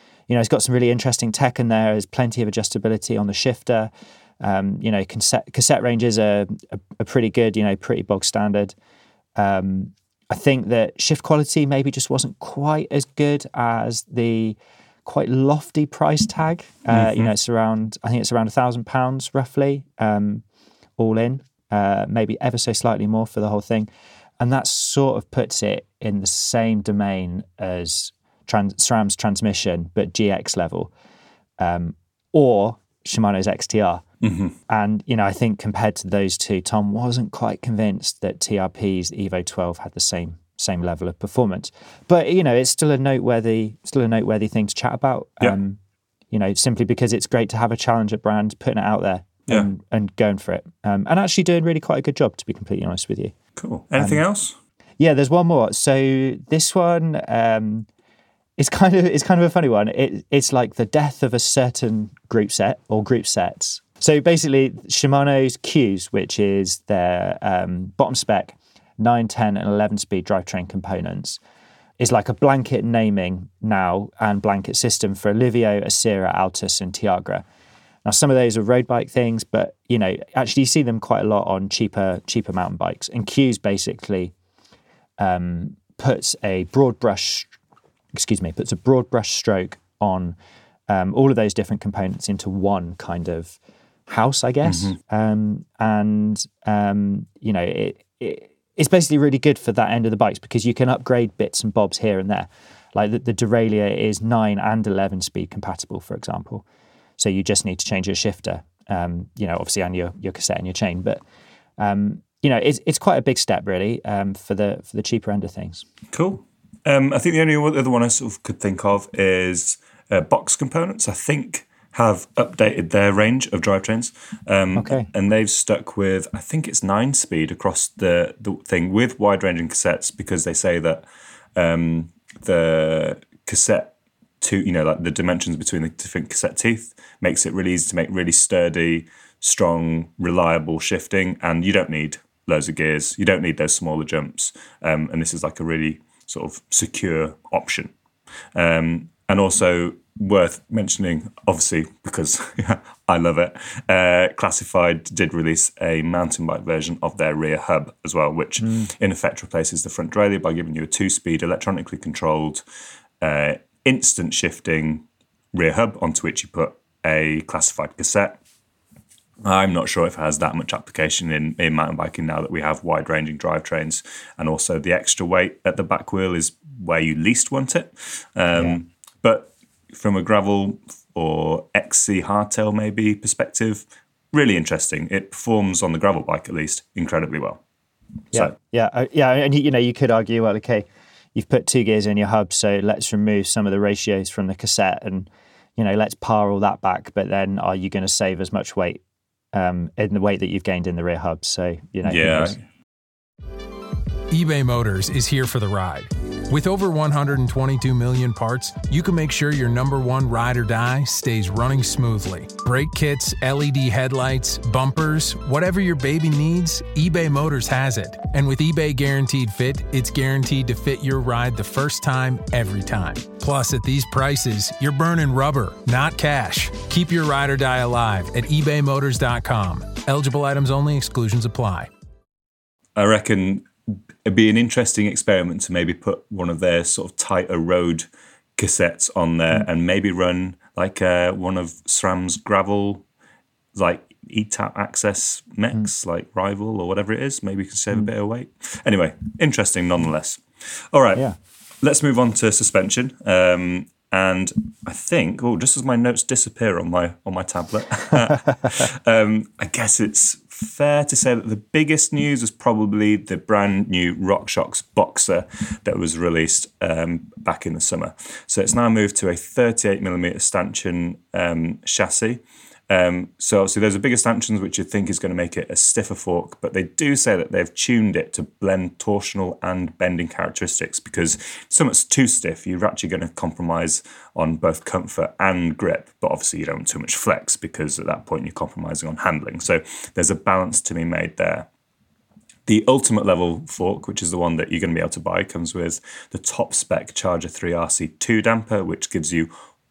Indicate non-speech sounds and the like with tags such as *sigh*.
you know, it's got some really interesting tech in there. There's plenty of adjustability on the shifter. Um, you know, cassette, cassette ranges are, are, are pretty good. You know, pretty bog standard. Um, I think that shift quality maybe just wasn't quite as good as the quite lofty price tag. Uh, You know, it's around I think it's around a thousand pounds roughly, um, all in. Uh, maybe ever so slightly more for the whole thing, and that sort of puts it in the same domain as trans- SRAM's transmission, but GX level, um, or Shimano's XTR. And you know, I think compared to those two, Tom wasn't quite convinced that TRP's Evo 12 had the same same level of performance. But you know, it's still a noteworthy still a noteworthy thing to chat about. Yeah. Um, you know, simply because it's great to have a challenger brand putting it out there Yeah. and, and going for it, um, and actually doing really quite a good job. To be completely honest with you. Cool. Anything else? Yeah, there's one more. So this one um, is kind of it's kind of a funny one. It, it's like the death of a certain group set or group sets. So basically, Shimano's CUES, which is their um, bottom spec 9, 10, and 11 speed drivetrain components, is like a blanket naming now and blanket system for Alivio, Acera, Altus, and Tiagra. Now, some of those are road bike things, but you know, actually, you see them quite a lot on cheaper, cheaper mountain bikes. And CUES basically um, puts a broad brush, excuse me, puts a broad brush stroke on um, all of those different components into one kind of house, I guess. Um, and um, you know, it, it it's basically really good for that end of the bikes because you can upgrade bits and bobs here and there. Like the, the derailleur is nine and eleven speed compatible, for example. So you just need to change your shifter, um, you know, obviously and your your cassette and your chain, but um, you know, it's it's quite a big step really um, for the for the cheaper end of things. Cool. Um, I think the only other one I sort of could think of is uh, box components. I think have updated their range of drivetrains. Um, Okay. And they've stuck with I think it's nine speed across the the thing with wide ranging cassettes because they say that um, the cassette two you know like the dimensions between the different cassette teeth makes it really easy to make really sturdy, strong, reliable shifting, and you don't need loads of gears. You don't need those smaller jumps, um, and this is like a really sort of secure option. Um, and also worth mentioning, obviously, because *laughs* I love it, uh, Classified did release a mountain bike version of their rear hub as well, which in effect replaces the front derailleur by giving you a two speed, electronically controlled, uh, instant shifting rear hub onto which you put a classified cassette. I'm not sure if it has that much application in, in mountain biking now that we have wide ranging drivetrains. And also, the extra weight at the back wheel is where you least want it. Um, But from a gravel or XC hardtail maybe perspective, really interesting. It performs on the gravel bike at least incredibly well. Yeah, So, yeah, uh, yeah. And you know, you could argue, well, okay, you've put two gears in your hub, so let's remove some of the ratios from the cassette, and you know, let's par all that back. But then, are you going to save as much weight um, in the weight that you've gained in the rear hub? So you know, yeah. eBay Motors is here for the ride. With over 122 million parts, you can make sure your number one ride or die stays running smoothly. Brake kits, LED headlights, bumpers, whatever your baby needs, eBay Motors has it. And with eBay Guaranteed Fit, it's guaranteed to fit your ride the first time, every time. Plus, at these prices, you're burning rubber, not cash. Keep your ride or die alive at ebaymotors.com. Eligible items only, exclusions apply. I reckon it'd be an interesting experiment to maybe put one of their sort of tighter road cassettes on there mm. and maybe run like uh, one of SRAM's gravel, like ETAP AXS mechs, mm. like rival or whatever it is. Maybe you can save mm. a bit of weight. Anyway, interesting nonetheless. All right, yeah. let's move on to suspension. Um, and I think, oh, just as my notes disappear on my on my tablet, *laughs* um, I guess it's fair to say that the biggest news was probably the brand new RockShox BoXXer that was released um, back in the summer. So it's now moved to a 38mm stanchion um, chassis. Um, so obviously those are bigger stanchions, which you think is going to make it a stiffer fork, but they do say that they've tuned it to blend torsional and bending characteristics because so much too stiff, you're actually going to compromise on both comfort and grip, but obviously you don't want too much flex because at that point you're compromising on handling. So there's a balance to be made there. The ultimate level fork, which is the one that you're going to be able to buy, comes with the top spec Charger 3 RC2 damper, which gives you